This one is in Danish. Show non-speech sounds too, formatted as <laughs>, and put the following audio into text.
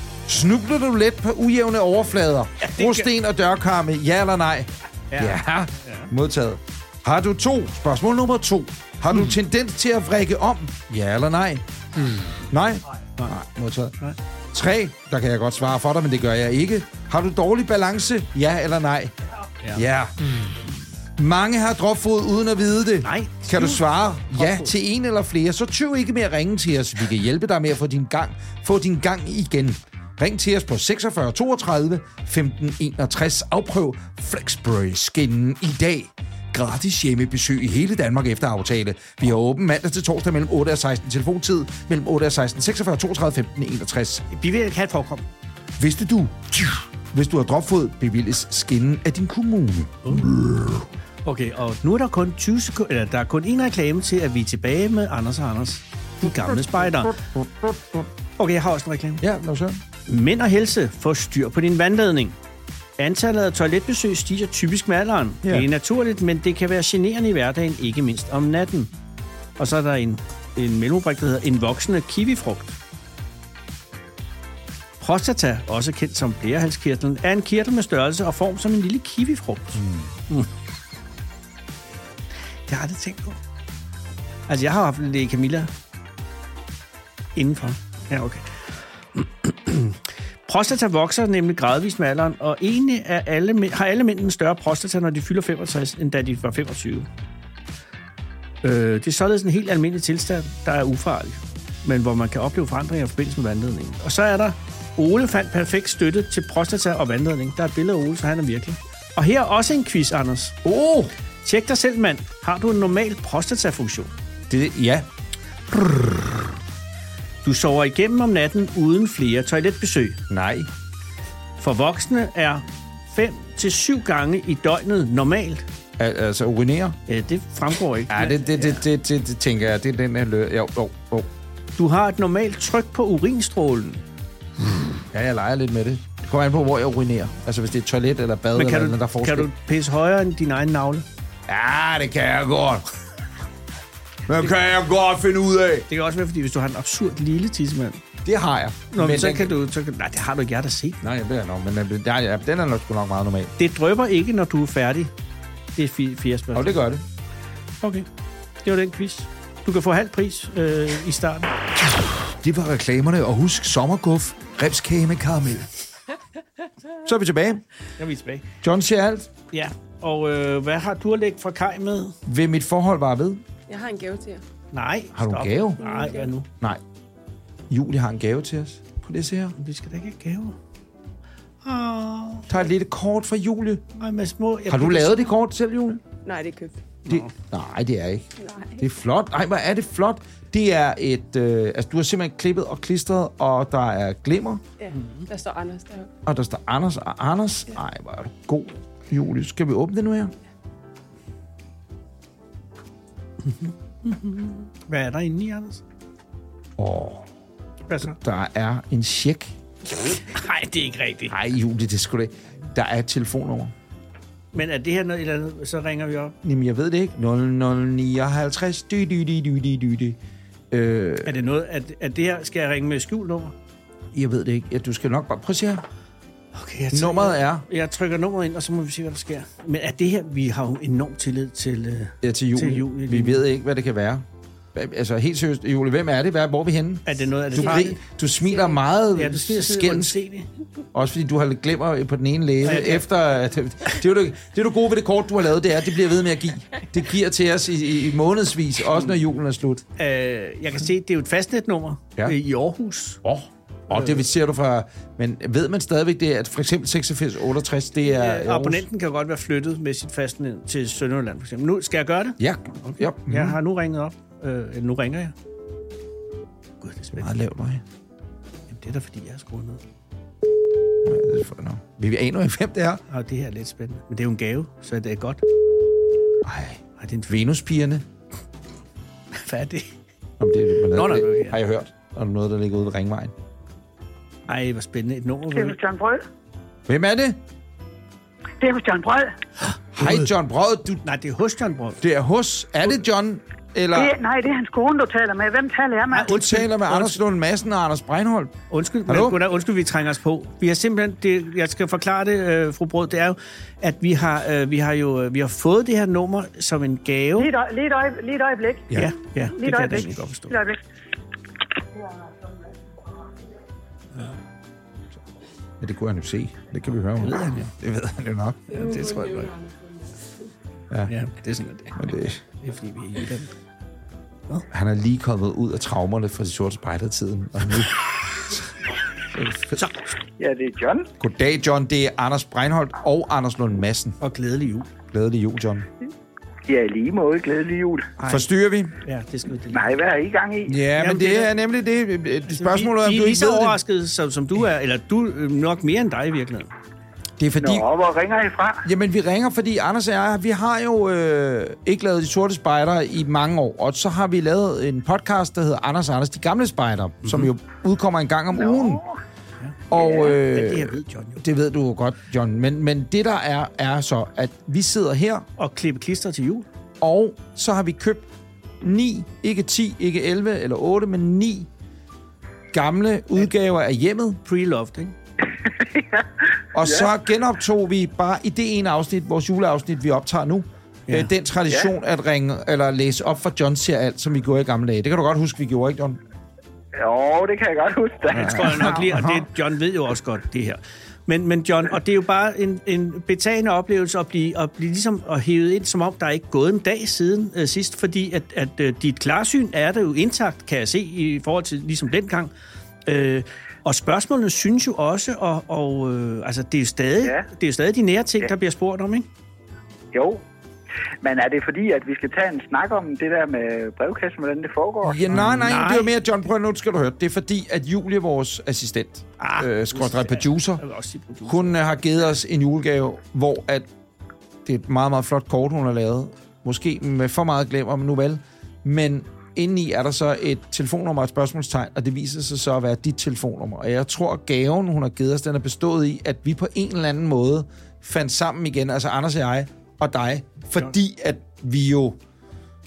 Snubler du let på ujævne overflader? Ja, kan- Brosten og dørkarme, ja eller nej? Ja. ja. Modtaget. Har du to? Spørgsmål nummer to. Har du tendens til at vrikke om? Ja eller nej? Mm. Nej? Nej. Modtaget. Nej. Tre. Der kan jeg godt svare for dig, men det gør jeg ikke. Har du dårlig balance? Ja eller nej? Ja. Ja. Mm. Mange har dropfod uden at vide det. Nej. Mm. Kan du svare ja til en eller flere, så tøv ikke med at ringe til os. Vi kan hjælpe dig med at få din gang, få din gang igen. Ring til os på 46 32 15 61. Afprøv Flexbray-skinnen i dag. Gratis hjemmebesøg i hele Danmark efter aftale. Vi har åben mandag til torsdag mellem 8 og 16 telefontid, mellem 8 og 16, 46, 32, 15, 61. Vi vil ikke have et forekom. Vidste du, hvis du har dropfod, bevilles skinnen af din kommune. Okay, og nu er der kun 20 sekunder, eller der er kun en reklame til, at vi er tilbage med Anders og Anders, de gamle spejder. Okay, jeg har også en reklame. Ja, lad os høre. Mænd og helse, få styr på din vandladning. Antallet af toiletbesøg stiger typisk med alderen. Ja. Ja. Det er naturligt, men det kan være generende i hverdagen, ikke mindst om natten. Og så er der en, en mellemrubrik, der hedder en voksende kiwifrugt. Prostata, også kendt som blærehalskirtlen, er en kirtel med størrelse og form som en lille kiwifrugt. Mm. Det har jeg aldrig tænkt på. Altså, jeg har haft læge Camilla indenfor. Ja, okay. Prostata vokser nemlig gradvist med alderen, og egentlig er alle, mæ- har alle mænd en større prostata, når de fylder 65, end da de var 25. Øh, det er således en helt almindelig tilstand, der er ufarlig, men hvor man kan opleve forandringer i forbindelse med vandledningen. Og så er der Ole fandt perfekt støtte til prostata og vandledning. Der er et billede af Ole, så han er virkelig. Og her er også en quiz, Anders. Oh! Tjek dig selv, mand. Har du en normal prostatafunktion? Det, ja, Du sover igennem om natten uden flere toiletbesøg. nej, For voksne er 5-7 gange i døgnet normalt. Al- altså urinere. Øh, Det fremgår ikke. Ja, det, det, det, det, det, det tænker jeg. Det er den her lø... Jo, jo, jo. Du har et normalt tryk på urinstrålen. Ja, jeg leger lidt med det. Det kommer an på, hvor jeg urinerer. Altså, hvis det er et toilet eller bad Men eller kan andet, der er du, forskel. kan du pisse højere end din egen navle? Ja, det kan jeg godt. Men kan jeg godt finde ud af. Det kan også være, fordi hvis du har en absurd lille tissemand, Det har jeg. Nå, men så den- kan du... Så kan, nej, det har du ikke. Jeg har da set. Nej, jeg ved jeg nok, men den, der, ja, den er nok sgu nok meget normal. Det drøber ikke, når du er færdig. Det er fi- fire Og spørgsmål. det gør det. Okay. Det var den quiz. Du kan få halv pris øh, i starten. Det var reklamerne, og husk sommerguf, ripskage med karamel. Så er vi tilbage. Jeg er tilbage. John siger alt. Ja, og øh, hvad har du at lægge fra Kaj med? Ved mit forhold var ved. Jeg har en gave til jer. Nej, Har du en stop. gave? Nej, hvad nu? Nej. Julie har en gave til os. Prøv lige at se her. Vi skal da ikke have gaver. Åh, Tag et lille kort fra Julie. nej, med små... Jeg Har du kan- lavet det kort selv, Julie? Nej, det er købt. Det, nej, det er ikke. Det er flot. Nej, hvor er det flot. Det er et... Øh, altså, du har simpelthen klippet og klistret, og der er glimmer, Ja, der står Anders deroppe. og der står Anders og Anders. Nej, hvor er du god, Julie. Skal vi åbne det nu her? Hvad er der inde i, Anders? Åh, Hvad så? der er en check. Nej, det er ikke rigtigt. Nej, Julie, det skulle det. Der er et telefonnummer. Men er det her noget eller andet, så ringer vi op. Jamen, jeg ved det ikke. 0059. Dy, dy, dy, dy, dy, dy, dy. Øh, Er det noget, at, at det her skal jeg ringe med skjult nummer? jeg ved det ikke. Ja, du skal nok bare... Prøv at se her. Okay, jeg Nummeret er... Jeg trykker nummeret ind, og så må vi se, hvad der sker. Men er det her, vi har jo enorm tillid til... Øh, Ja, til Julie. Til Julie. Vi ved ikke, hvad det kan være. Hva- Altså, helt seriøst, Julie, hvem er det? Hvad, hvor er vi henne? er det noget, er det Du, farligt? gri- du smiler meget Ja, du skal skændes. skændes, se det. også fordi du har lidt glimmer på den ene læge. Ja, ja. Efter, at- <laughs> det, er jo det, det er du gode ved det kort, du har lavet, det er, at det bliver ved med at give. Det giver til os i, i, i månedsvis, også når julen er slut. Øh, jeg kan se, det er jo et fastnetnummer Ja. ja. øh, i Aarhus. Åh, oh. oh, det vil- ser du fra... Men ved man stadigvæk det, er, at for eksempel 86, 68, det er... Ja, Abonnenten kan godt være flyttet med sit fastnet til Sønderjylland, for eksempel. Nu skal jeg gøre det. Ja, ja. Mm. Jeg har nu ringet op. Øh, eller nu ringer jeg. Gud, det er spændende. Meget lavt, nej. Jamen, det er da, fordi jeg har skruet ned. Nej, det er for- nå. Vi aner ikke, hvem det er. Og det her er lidt spændende. Men det er jo en gave, så det er godt. <laughs> Ej, Ej, det er en f- Venuspigerne. Hvad er det? Om det, er- men Nå, er nej, det, ja. har jeg hørt. Og noget, der ligger ude ved ringvejen. Ej, hvor spændende. Et nummer. Det er hos hvor- John Brød. Hvem er det? Det er hos John Brød. Ah. Hej, John Brød. Du, Nej, det er hos John Brød. det er hos. Er det John? Eller Det, er- nej, det er hans kone, du taler med. Hvem taler jeg med? Nej, du Ah, undskyld. taler med Undskyld. Anders Lund Madsen og Anders Breinholt? Undskyld, men, Hallo? goddag, undskyld, vi trænger os på. Vi har simpelthen, det, jeg skal forklare det, øh, fru Brød, det er jo, at vi har, øh, vi har jo øh, vi har fået det her nummer som en gave. Lige et, øje- lige, et øje- lige et øjeblik. Ja, Lige ja, det et kan jeg da øjeblik. egentlig godt forstå. Lige et øjeblik. Ja, det kunne han jo se. Det kan vi høre. Det ved han jo. Det ved han jo nok. Ja, det tror jeg ikke. Ja, det er sådan, det er. Men det, Det er, fordi vi er i den. han er lige kommet ud af traumerne fra de sorte spejdertiden. Og nu... Så, Ja, det er John. Goddag, John. Det er Anders Breinholt og Anders Lund Madsen. og glædelig jul. Glædelig jul, John. Ja, i lige måde. Glædelig jul. Ej. Forstyrrer vi? Ja, det skal vi det Nej, hvad er I gang i? Ja, Jamen, men det, det det er- er nemlig det. det Spørgsmålet er, om vi, du vi ikke er lige så ved det. overrasket, som, som du er, eller du øh, nok mere end dig i virkeligheden. Det er fordi, Nå, hvor ringer I fra? Jamen, vi ringer, fordi Anders og jeg, vi har jo øh, ikke lavet De Sorte Spejdere i mange år, og så har vi lavet en podcast, der hedder Anders og Anders, De Gamle Spejdere, Mhm. mm-hmm. som jo udkommer en gang om no. ugen. Og Det øh, her ved John jo. det ved du jo godt, John, men, men det der er, er så, at vi sidder her, Og klippe klister til jul. og så har vi købt ni, ikke 10, ikke 11 eller 8, men ni gamle udgaver af hjemmet, Pre-loved, ikke? Og <laughs> ja. så genoptog vi bare i det ene afsnit, vores juleafsnit, vi optager nu, ja. Ja. øh, den tradition ja. at ringe eller læse op for John ser alt, som vi gjorde i gamle dage. Det kan du godt huske, vi gjorde, ikke John? Jo, det kan jeg godt huske dig. tror jeg nok lige, og det, John ved jo også godt det her. Men, men John, og det er jo bare en, en betagende oplevelse at blive, at blive ligesom at hævet ind, som om der er ikke gået en dag siden øh, sidst, fordi at, at øh, dit klarsyn er der jo intakt, kan jeg se, i forhold til ligesom dengang. Øh, og spørgsmålene synes jo også, og, og øh, altså, det, er jo stadig, Ja. ja. det er jo stadig de nære ting, ja. der bliver spurgt om, ikke? Jo. Men er det fordi, at vi skal tage en snak om det der med brevkassen, hvordan det foregår? Ja, nej, nej, nej, nej. det var mere, John, prøv at- nu skal du høre. Det er fordi, at Julie, vores assistent, ah, øh, skrådstræk producer, Jeg vil også sige producer. hun øh, har givet os en julegave, hvor at det er et meget, meget flot kort, hun har lavet. Måske med for meget glemmer, men nu vel. Men Indeni er der så et telefonnummer og et spørgsmålstegn, og det viser sig så at være dit telefonnummer. Og jeg tror, at gaven, hun har givet os, den er bestået i, at vi på en eller anden måde fandt sammen igen, altså Anders og jeg og dig, fordi at vi jo